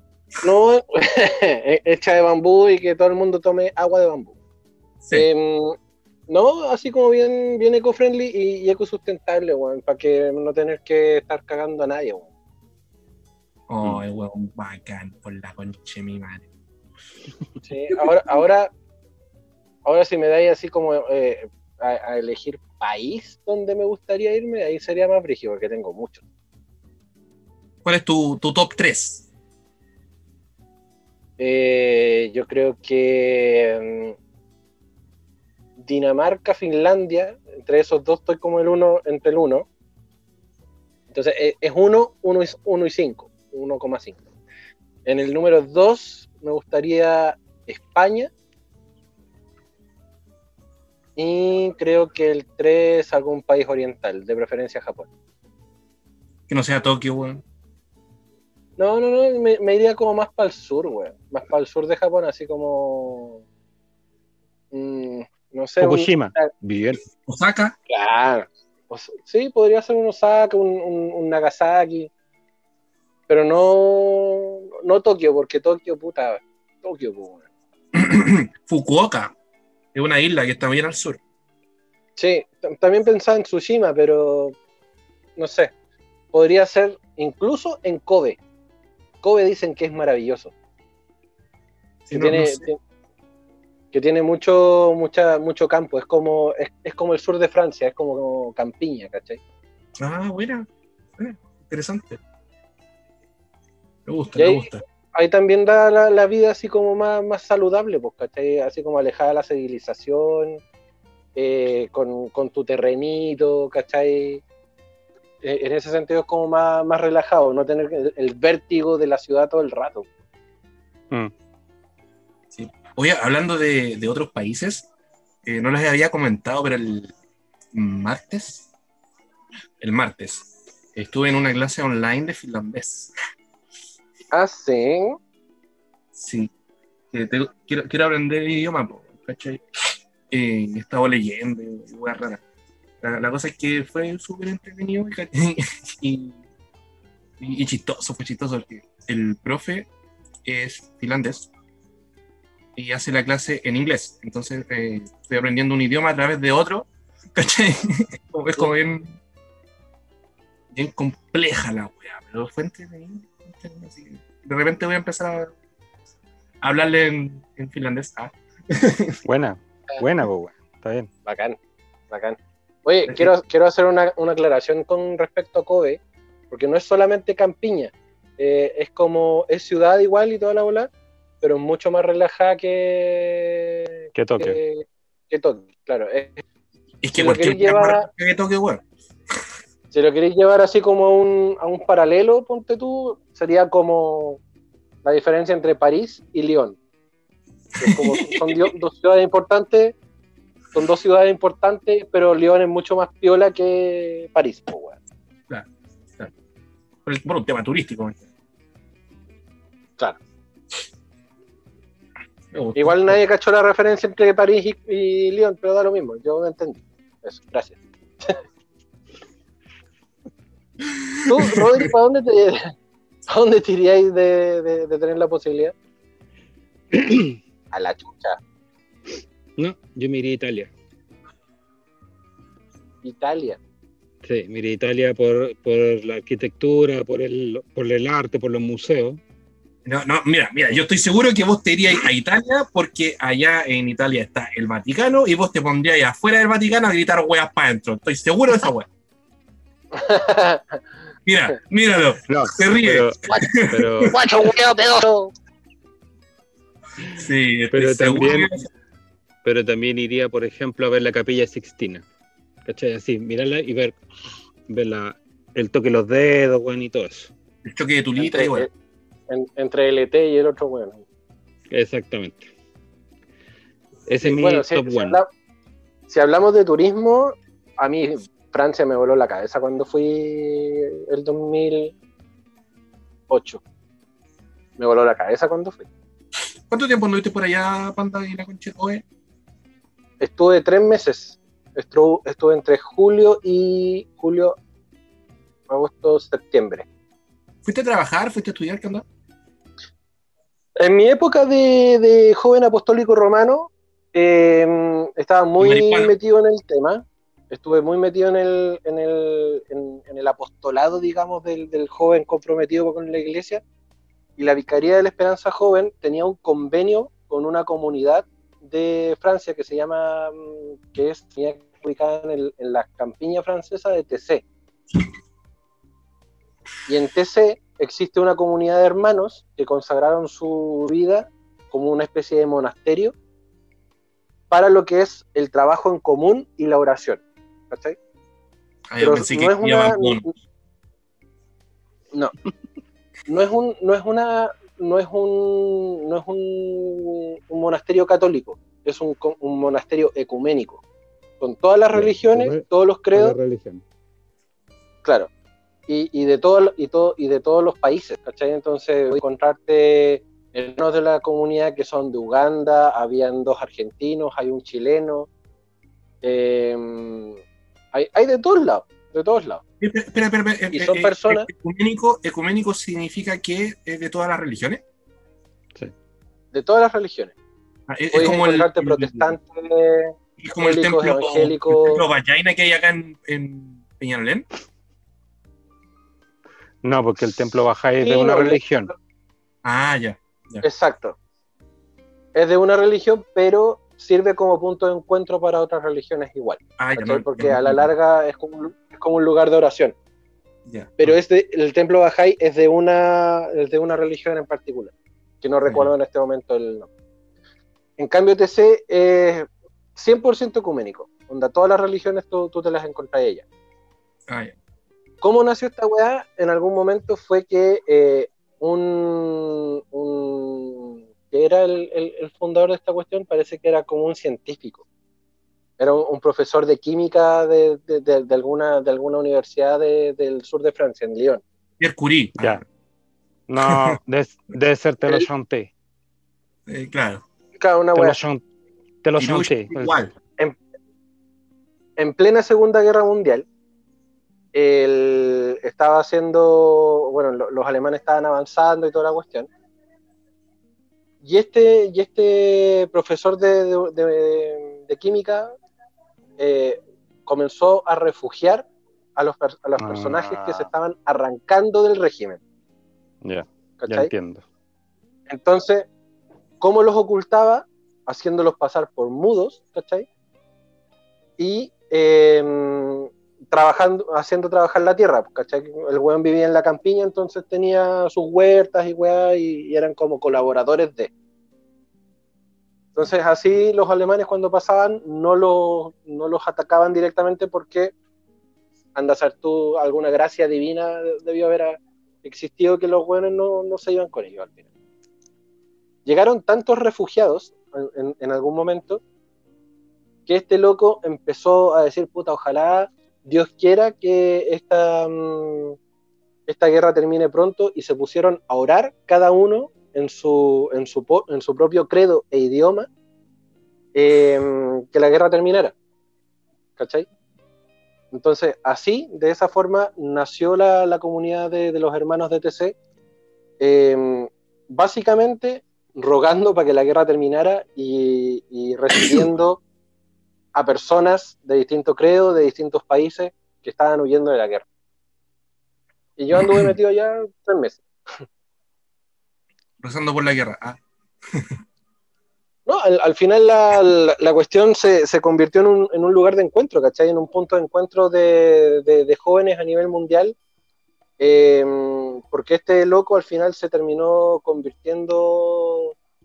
No hecha de bambú y que todo el mundo tome agua de bambú. Sí. Em, no, así como bien, bien eco-friendly y, y ecosustentable, weón, para que no tener que estar cagando a nadie, weón. Oh, el huevón bacán, por la concha de mi madre. Sí, ahora, ahora, ahora si me dais así como eh, a, a elegir país donde me gustaría irme, ahí sería más brígido, porque tengo muchos. ¿Cuál es tu, tu top 3? Eh, yo creo que mm, Dinamarca, Finlandia, entre esos dos estoy como el uno, entre el uno. Entonces eh, es uno, uno y, uno y cinco, 1,5. En el número dos me gustaría España. Y creo que el 3 algún país oriental, de preferencia Japón. Que no sea Tokio, weón. No, no, no, me, me iría como más para el sur, güey. Más para el sur de Japón, así como. mm, no sé. un- Fukushima. Bien. Osaka, Claro. Sí, podría ser un Osaka, un, un- un Nagasaki. Pero no, no Tokio, porque Tokio, puta, Tokio, pues, weón. Fukuoka, es una isla que está bien al sur. Sí, también pensaba en Tsushima, pero no sé. Podría ser incluso en Kobe. Kobe dicen que es maravilloso. Sí, Que no- no tiene, sé. ti- que tiene mucho, mucha, mucho campo. Es como, es, es como el sur de Francia, es como, campiña, ¿cachai? Ah, buena. Eh, interesante. Me gusta, Y me ahí- gusta. Ahí también da la, la vida así como más, más saludable, pues, ¿cachai? Así como alejada de la civilización, eh, con, con tu terrenito, ¿cachai? Eh, en ese sentido es como más, más relajado, no tener el, el vértigo de la ciudad todo el rato. Mm. Oye, hablando de, de otros países, eh, no les había comentado, pero el martes, el martes, estuve en una clase online de finlandés. Ah, sí. Sí, te- quiero, quiero aprender el idioma, ¿cachai? Eh, he estado leyendo y raras. La, la cosa es que fue súper entretenido y, ca- y, y- y chistoso, fue chistoso porque el profe es finlandés y hace la clase en inglés. Entonces eh, estoy aprendiendo un idioma a través de otro, ¿cachai? Como- es como bien, bien compleja la wea, pero fue entretenido. fue entretenido, así que de repente voy a empezar a hablarle en, en finlandés. Ah, Buena. Buena, pues, weón. Está bien. Bacán, bacán. Oye, quiero, quiero hacer una, una aclaración con respecto a Kobe, porque no es solamente campiña, eh, es como, es ciudad igual y toda la bola, pero es mucho más relajada que, Que toque. que, que Tokio, claro. Es- es Si que lo cualquier queréis llevar a- que toque, weón. si lo queréis llevar así como a un, a un paralelo, ponte tú, sería como la diferencia entre París y Lyon. Es como- son dos ciudades importantes, son dos ciudades importantes, pero Lyon es mucho más piola que París. pues, weón. Por, el- por un tema turístico. weón. Claro. Igual nadie cachó la referencia entre París y, y Lyon, pero da lo mismo, yo me entendí. Eso, gracias. Tú, Rodri, ¿para dónde te, ¿a dónde te iríais de, de- de tener la posibilidad? A la chucha. No, yo me iría a Italia. Italia. Sí, a Italia por, por la arquitectura, por el, por el arte, por los museos. No, no, mira, mira, yo estoy seguro que vos te iríais a Italia porque allá en Italia está el Vaticano y vos te pondríais afuera del Vaticano a gritar weas para adentro. Estoy seguro de esa wea. Mira, míralo, No, se ríe. pero, pero, pedoso. sí, estoy pero seguro también- pero también iría, por ejemplo, a ver la capilla Sixtina. ¿Cachai? Así, mirarla y ver, ver la, el toque de los dedos, weón, y todo eso. el choque de tulita y entre, bueno. en- entre el ET y el otro, bueno. Exactamente. Ese es mi Bueno, si, top si one. habla- si hablamos de turismo, a mí Francia me voló la cabeza cuando fui el 2008. Me voló la cabeza cuando fui. ¿Cuánto tiempo anduviste por allá, Panda y la concha? Estuve tres meses. Estuve, estuve entre julio y julio, agosto, septiembre. ¿Fuiste a trabajar? ¿Fuiste a estudiar? ¿Qué onda? En mi época de, de joven apostólico romano, eh, estaba muy metido en el tema. Estuve muy metido en el, en el, en, en el apostolado, digamos, del, del joven comprometido con la iglesia. Y la Vicaría de la Esperanza Joven tenía un convenio con una comunidad de Francia que se llama, mm, que es ubicada en, el- en la campiña francesa de TC. Y en TC existe una comunidad de hermanos que consagraron su vida como una especie de monasterio para lo que es el trabajo en común y la oración. ¿Cachai? Ah, yo Pero pensé no que es una, no, no es un, no es una, no es un, no es un, un monasterio católico, es un, monasterio ecuménico, con todas las religiones, todos los credos, claro, y, y de todo, y todo, y de todos los países, ¿cachai? Entonces, voy a encontrarte hermanos de la comunidad que son de Uganda, habían dos argentinos, hay un chileno, eh, hay, hay de todos lados, de todos lados. Espera, espera, espera, espera, Y son eh, eh, personas- Ecuménico, ecuménico significa que es de todas las religiones. De todas las religiones. Ah, Es, como el, protestantes, es como el templo, evangélicos. el templo Vallaina que hay acá en, en Peñalolén. No, porque el templo Bahá'í es Sí, de una no, religión. Ah, ya. Exacto. Es de una religión, pero sirve como punto de encuentro para otras religiones igual. Ah, Porque a la larga es como, un- es como un lugar de oración. ya. Pero es de- el templo Bahá'í es de una, es de una religión en particular, que no recuerdo en este momento el nombre. En cambio, TC es 100% ecuménico. Onda, todas las religiones tú, tú te las encontrás ahí ellas. Ah, ya. ¿Cómo nació esta weá? En algún momento fue que eh, un, un- que era el, el- el fundador de esta cuestión, parece que era como un científico. Era un, un profesor de química de, de- de- de alguna, de alguna universidad de- del sur de Francia, en Lyon. Pierre Curie. Ya. No, debe, ser te lo chanté. Eh, claro. Claro, una Te weá. lo, chan- te lo Y Luis chanté. igual. en plena Segunda Guerra Mundial, el- estaba haciendo, bueno, lo- los alemanes estaban avanzando y toda la cuestión. Y este, y este profesor de, de- de- de química eh, comenzó a refugiar a los, per- a los Ah. personajes que se estaban arrancando del régimen. Ya, ya entiendo. Entonces, ¿cómo los ocultaba? Haciéndolos pasar por mudos, ¿cachai? Y eh, trabajando, haciendo trabajar la tierra, ¿cachai? El weón vivía en la campiña, entonces tenía sus huertas y weá, y, y eran como colaboradores de. Entonces, así los alemanes cuando pasaban no los, no los atacaban directamente porque, anda a ser tú, alguna gracia divina debió haber existido que los buenos no, no se iban con ellos al final llegaron tantos refugiados en, en- en algún momento que este loco empezó a decir, puta, ojalá Dios quiera que esta, mm, esta guerra termine pronto y se pusieron a orar cada uno en su, en su, en su propio credo e idioma eh, que la guerra terminara. ¿Cachai? Entonces, así, de esa forma, nació la, la comunidad de, de los hermanos de TC, eh, básicamente rogando para que la guerra terminara y, y recibiendo a personas de distinto credo, de distintos países que estaban huyendo de la guerra. Y yo anduve metido ya tres meses. Rezando por la guerra. Ah, No, al, al final la, la- la cuestión se, se convirtió en un, en un lugar de encuentro, ¿cachai? En un punto de encuentro de, de- de jóvenes a nivel mundial, eh, porque este loco al final se terminó convirtiendo,